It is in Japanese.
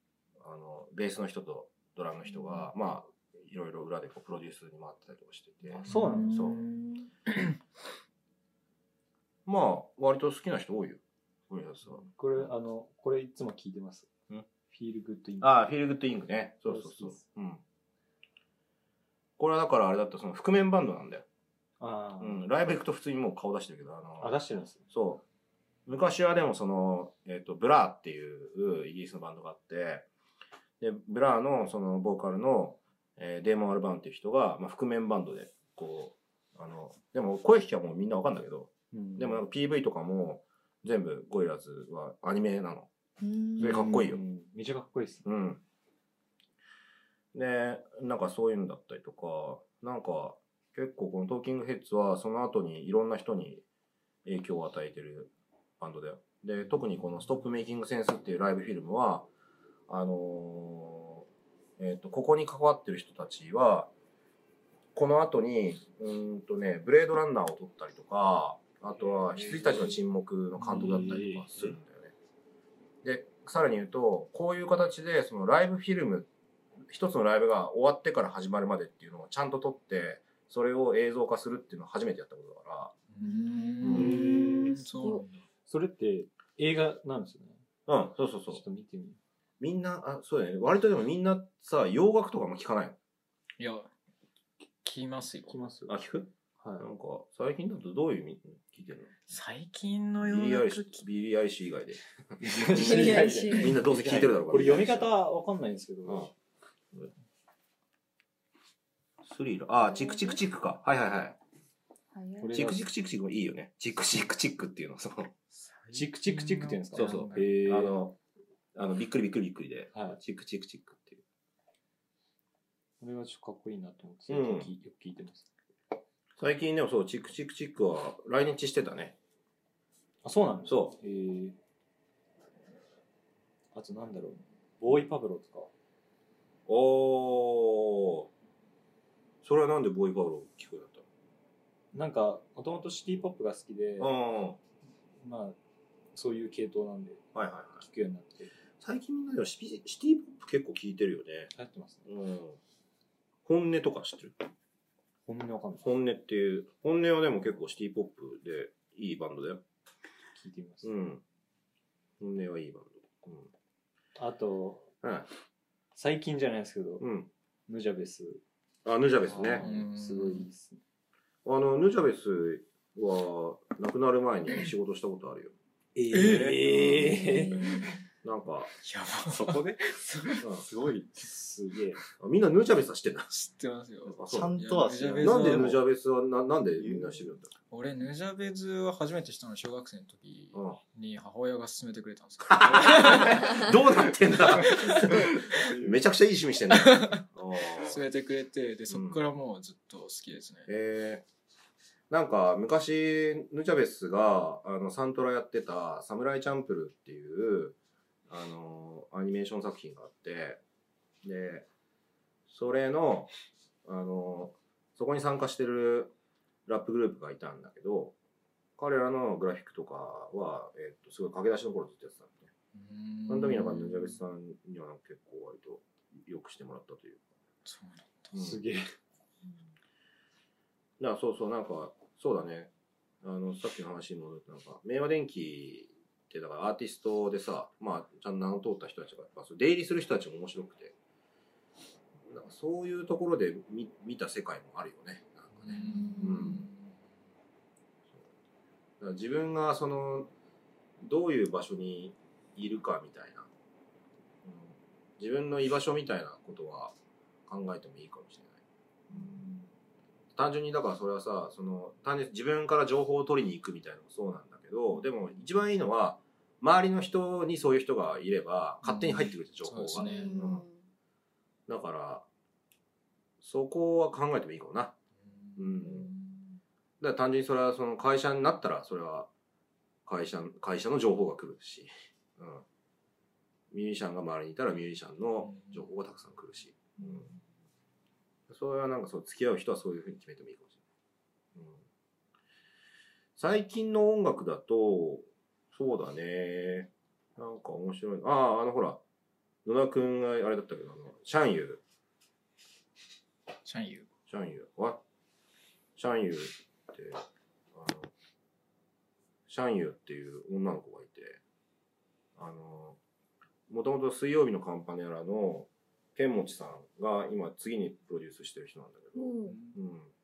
あの、ベースの人とドラムの人が、まあ、いろいろ裏でこうプロデュースに回ってたりとかしてて、そうなんそうまあ、割と好きな人多いよ、ゴリラズは。これ、あの、これいつも聞いてます。んフィールグッドイン。ああ、フィールグッドイングね。そうそうそう。うん。これはだからあれだった、その覆面バンドなんだよ。あうーん、ライブ行くと普通にもう顔出してるけど、あの、あ、出してるんです。そう。昔はでもその、えっ、と、ブラーっていうイギリスのバンドがあって、で、ブラーのそのボーカルの、えーデーモン・アルバーンっていう人が、まあ、覆面バンドで、こう、あの、でも声聞きはもうみんなわかんだけど、でもなんか PV とかも全部ゴリラズはアニメなの。うんそれかっこいいよう。ん。めちゃかっこいいです。うん。で、なんかそういうのだったりとか、なんか結構このトーキングヘッズはその後にいろんな人に影響を与えてるバンドだよ。で、特にこのストップメイキングセンスっていうライブフィルムは、あのーえっ、と、ここに関わってる人たちは、この後に、うーんとね、ブレードランナーを撮ったりとか、あとは羊たちの沈黙の監督だったりとかするんだよね。で、さらに言うと、こういう形で、そのライブフィルム、一つのライブが終わってから始まるまでっていうのをちゃんと撮って、それを映像化するっていうのは初めてやったことだかうんそうなんだそれって映画なんですよね。ら。うん、そうそうちょっと見てみよみんな、あ、そうだよね。割とでもみんなさ、洋楽とかも聞かないいや聞きますよう。聞きますの。あ、聞くはいな。んか、最近だとどういうみ聞いてる最近ののよビリー・アイリッシ聞ュ、ビリー・アイリッシュ以外で。知り合いしみんなどうせ聞いてるだろうから。 これ読み方わかんないんですけど、うんスリラー。あ、チクチクチクか。はいはいはい。これチがクチクチクチクもいいよね。チクチクチクっていうの、その、チクチクチクって言うんですかそうそうへーあの、あの、びっくりびっくりびっくりで、はい。チクチクチクっていう。これはちょっとかっこいいなと思って、う最ん近よく聞いてます。最近でもそう、チクチクチクは来日してたね。あ、そうなんですかそへえ。あとなんだろう。ボーイパブロとか。う。おー。それはなんでボーイパウロ聞くようになんか、もともとシティポップが好きで、なったまあ、そういう系統なんで、のうん。はいはいはい。聞くようになって、最近みんなでもシピシティポップ結構聞いてるよね。流行ってますね。うん。本音とか知ってる本音わかんない。本音っていう、本音はでも結構シティポップでいいバンドだよ。聞いてみます。うん。本音はいいバンあと、ド。最近じゃないですけど、うん。うん。ヌジャベス。あ、ヌジャベスね。うんすごいいいですね。あの、ヌジャベスは亡くなる前に仕事したことあるよ。ええなんか、やばそこでうすごい。すげえ。ん、みんなヌージャベスは知 ってんだ。知ってますよ。あちそうゃんとは知らいやなんでヌヌージャベスはな、なんでみんな知るんだ俺、ヌジャベズは初めてしたの小学生の時うんに母親が勧めてくれたんですよ。 どうなってんだ めちゃくちゃいい趣味してんだ。うん勧めてくれて、で、そっからもうずっと好きですね。えー、なんか昔、ヌチャベスがあのサントラやってた、サムライチャンプルっていう、あのアニメーション作品があって、で、それの、あのそこに参加してるラップグループがいたんだけど、彼らのグラフィックとかは、えっと、すごい駆け出しの頃ずっとやってたんで、うんその時なんかヌチャベスさんには結構割とよくしてもらったというそうなんだうんすげえ。だからそうそうなんかそうだねあのさっきの話に戻ってなんか明和電機ってだからアーティストでさまあちゃんと名の通った人たちがやっぱそう出入りする人たちも面白くてなんかそういうところで見見た世界もあるよねなんかねうんうんだから自分がそのどういう場所にいるかみたいな、うん自分の居場所みたいなことは考えてもいいかもしれない、単純にだからそれはさその単純に自分から情報を取りに行くみたいなのもそうなんだけどでも一番いいのは周りの人にそういう人がいれば勝手に入ってくる情報が、そうですねうんだからそこは考えてもいいかもなうんだから単純にそれはその会社になったらそれは会社会社の情報が来るし、 うん、ミュージシャンが周りにいたらミュージシャンの情報がたくさん来るし、うん、それはなんかそう付き合う人はそういうふうに決めてもいいかもしれない、うん、最近の音楽だとそうだねなんか面白いあああのほら野田君があれだったけどあのシャンユーシャンユシャンユーはシャンユーって、あの、シャンユーっていう女の子がいて、あの、もともと水曜日のカンパネラの剣持さんが今次にプロデュースしてる人なんだけど、うん。